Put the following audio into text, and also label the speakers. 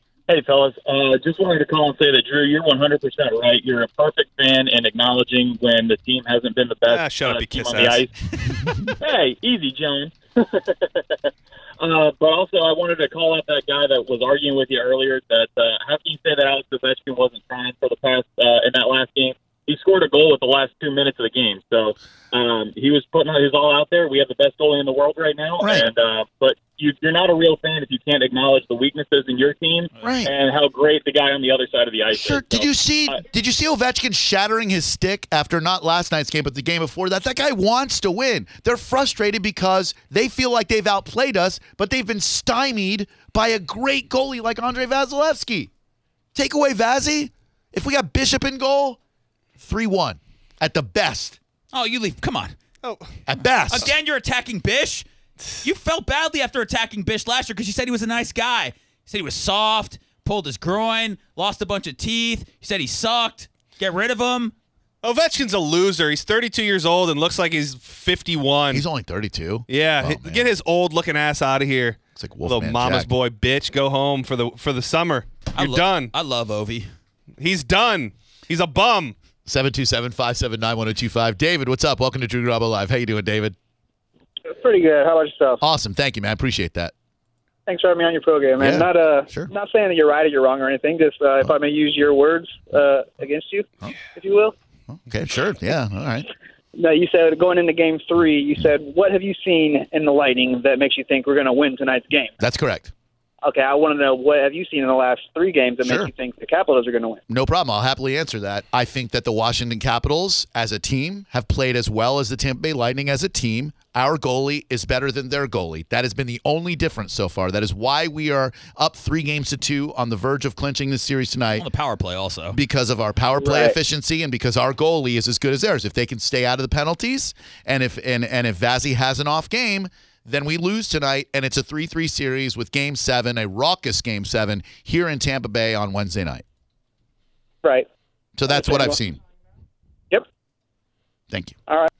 Speaker 1: Hey, fellas. Uh, just wanted to call and say that, Drew, you're 100% right. You're a perfect fan in acknowledging when the team hasn't been the best
Speaker 2: Ah, shut up,
Speaker 1: uh,
Speaker 2: you
Speaker 1: team
Speaker 2: kiss
Speaker 1: on the
Speaker 2: ass.
Speaker 1: ice. hey, easy, John. uh, but also, I wanted to call out that guy that was arguing with you earlier that uh, how can you say that Alex Ovechkin wasn't trying for the past uh, in that last game? He scored a goal with the last two minutes of the game. So um, he was putting his all out there. We have the best goalie in the world right now.
Speaker 3: Right.
Speaker 1: And uh, But you, you're not a real fan if you can't acknowledge the weaknesses in your team
Speaker 3: Right.
Speaker 1: and how great the guy on the other side of the ice
Speaker 3: Sure.
Speaker 1: is.
Speaker 3: Did
Speaker 1: So,
Speaker 3: you see?
Speaker 1: I-
Speaker 3: Did you see Ovechkin shattering his stick after not last night's game, but the game before that? That guy wants to win. They're frustrated because they feel like they've outplayed us, but they've been stymied by a great goalie like Andre Vasilevsky. Take away Vazzy, if we got Bishop in goal, three-one at the best.
Speaker 4: Oh, you leave. Come on.
Speaker 2: Oh.
Speaker 3: At best.
Speaker 4: Again, you're attacking Bish. You felt badly after attacking Bish last year because you said he was a nice guy. You said he was soft, pulled his groin, lost a bunch of teeth. You said he sucked. Get rid of him.
Speaker 2: Ovechkin's a loser. He's 32 years old and looks like he's 51.
Speaker 3: He's only thirty-two.
Speaker 2: yeah,
Speaker 3: Oh,
Speaker 2: h-
Speaker 3: man.
Speaker 2: get his old looking ass out of here.
Speaker 3: It's like
Speaker 2: Little
Speaker 3: Wolfman
Speaker 2: mama's
Speaker 3: Jack.
Speaker 2: boy, bitch. Go home for the for the summer.
Speaker 4: I
Speaker 2: You're
Speaker 4: lo-
Speaker 2: done.
Speaker 4: I love Ovi.
Speaker 2: He's done. He's a bum.
Speaker 3: 727-579-1025. David, what's up? Welcome to Drew Garabo Live. How you doing, David?
Speaker 5: Pretty good. How about yourself?
Speaker 3: Awesome. Thank you, man. I appreciate that.
Speaker 5: Thanks for having me on your program, man.
Speaker 3: Yeah,
Speaker 5: not uh,
Speaker 3: sure. Oh.
Speaker 5: not saying that you're right or you're wrong or anything. Just uh, if I may use your words uh, against you, if you will.
Speaker 3: Okay, sure. Yeah, all right.
Speaker 5: No, you said going into Game Three, you said, "What have you seen in the Lightning that makes you think we're going to win tonight's game?"
Speaker 3: That's correct.
Speaker 5: Okay, I want to know what have you seen in the last three games that
Speaker 3: Sure.
Speaker 5: makes you think the Capitals are going to win.
Speaker 3: No problem. I'll happily answer that. I think that the Washington Capitals as a team have played as well as the Tampa Bay Lightning as a team. Our goalie is better than their goalie. That has been the only difference so far. That is why we are up three games to two on the verge of clinching this series tonight
Speaker 4: On the power play, also.
Speaker 3: because of our power play
Speaker 5: Right.
Speaker 3: efficiency and because our goalie is as good as theirs. If they can stay out of the penalties and if and, and if Vazzy has an off game, then we lose tonight and it's a 3-3 series with game 7, a raucous game 7 here in Tampa Bay on Wednesday night.
Speaker 5: Right.
Speaker 3: So that's what I've
Speaker 5: Understandable.
Speaker 3: seen.
Speaker 5: Yep.
Speaker 3: Thank you.
Speaker 5: All right.